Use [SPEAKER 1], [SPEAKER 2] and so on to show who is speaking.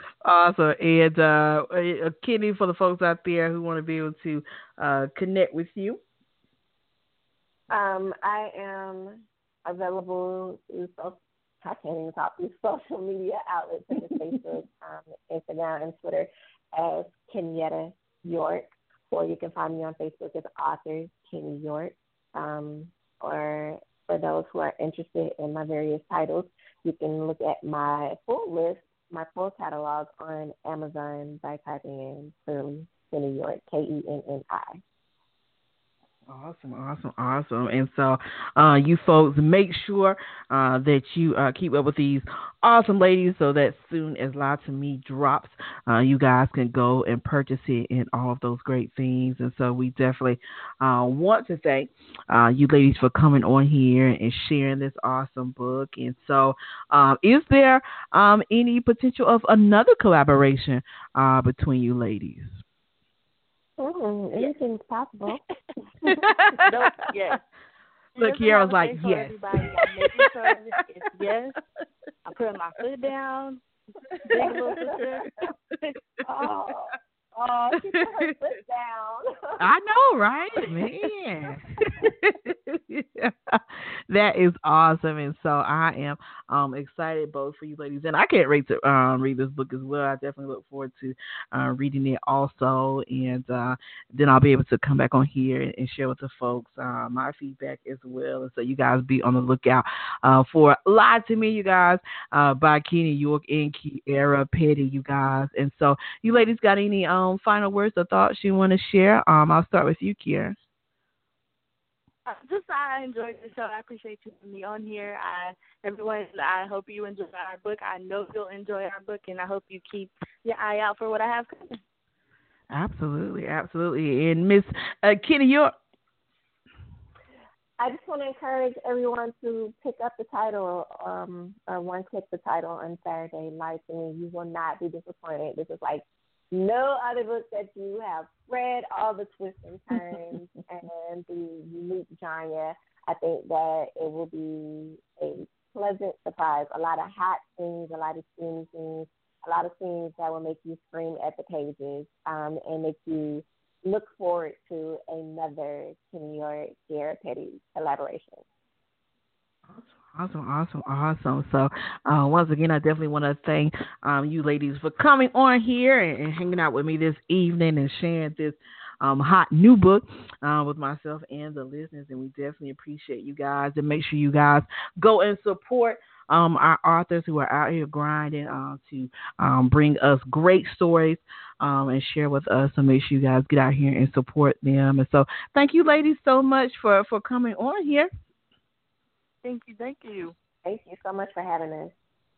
[SPEAKER 1] awesome. And uh, uh, Kenni, for the folks out there who want to be able to uh, connect with you.
[SPEAKER 2] Um, I am available through social, I can't even talk through social media outlets such as Facebook, um, Instagram, and Twitter as Kenyetta York. Or you can find me on Facebook as author Kenni York. Um, or for those who are interested in my various titles, you can look at my full list, my full catalog on Amazon by typing in clearly Kenni York, K E N N I.
[SPEAKER 1] Awesome, awesome, awesome. And so, uh, you folks, make sure uh, that you uh, keep up with these awesome ladies so that soon as Lie to Me drops, uh, you guys can go and purchase it and all of those great things. And so, we definitely uh, want to thank uh, you ladies for coming on here and sharing this awesome book. And so, is there um, any potential of another collaboration between you ladies?
[SPEAKER 2] Mm, anything's possible.
[SPEAKER 3] nope, yes.
[SPEAKER 1] Look, here I was like, yes.
[SPEAKER 3] I'm making sure it's yes. I'm putting my foot down. Big little sister.
[SPEAKER 2] oh. Oh, she put her foot down.
[SPEAKER 1] I know, right? Man. that is awesome. And so I am um excited both for you ladies. And I can't wait to um read this book as well. I definitely look forward to uh, reading it also. And uh, then I'll be able to come back on here and, and share with the folks uh, my feedback as well. And so you guys be on the lookout uh, for Lie to Me, you guys, uh, by Kenni York and Kierra Petty, you guys. And so you ladies got any um um, final words or thoughts you want to share? Um, I'll start with you, Kierra.
[SPEAKER 3] Uh, just I enjoyed the show. I appreciate you having me on here. I everyone, I hope you enjoy our book. I know you'll enjoy our book, and I hope you keep your eye out for what I have coming.
[SPEAKER 1] Absolutely, absolutely. And Miss uh, Kenni York.
[SPEAKER 2] I just want to encourage everyone to pick up the title, um, or one click the title on Saturday. Light and you will not be disappointed. This is like no other book that you have read. All the twists and turns and the unique genre. I think that it will be a pleasant surprise. A lot of hot scenes, a lot of steamy scenes, a lot of scenes that will make you scream at the pages um, and make you look forward to another Kenni York Kierra Petty collaboration.
[SPEAKER 1] Awesome, awesome, awesome. Awesome. So, uh, once again, I definitely want to thank um, you ladies for coming on here and, and, hanging out with me this evening and sharing this um, hot new book uh, with myself and the listeners. And we definitely appreciate you guys. And make sure you guys go and support um, our authors who are out here grinding uh, to um, bring us great stories um, and share with us. So make sure you guys get out here and support them. And so thank you, ladies, so much for, for coming on here.
[SPEAKER 3] Thank you. Thank you.
[SPEAKER 2] Thank you so much for having us.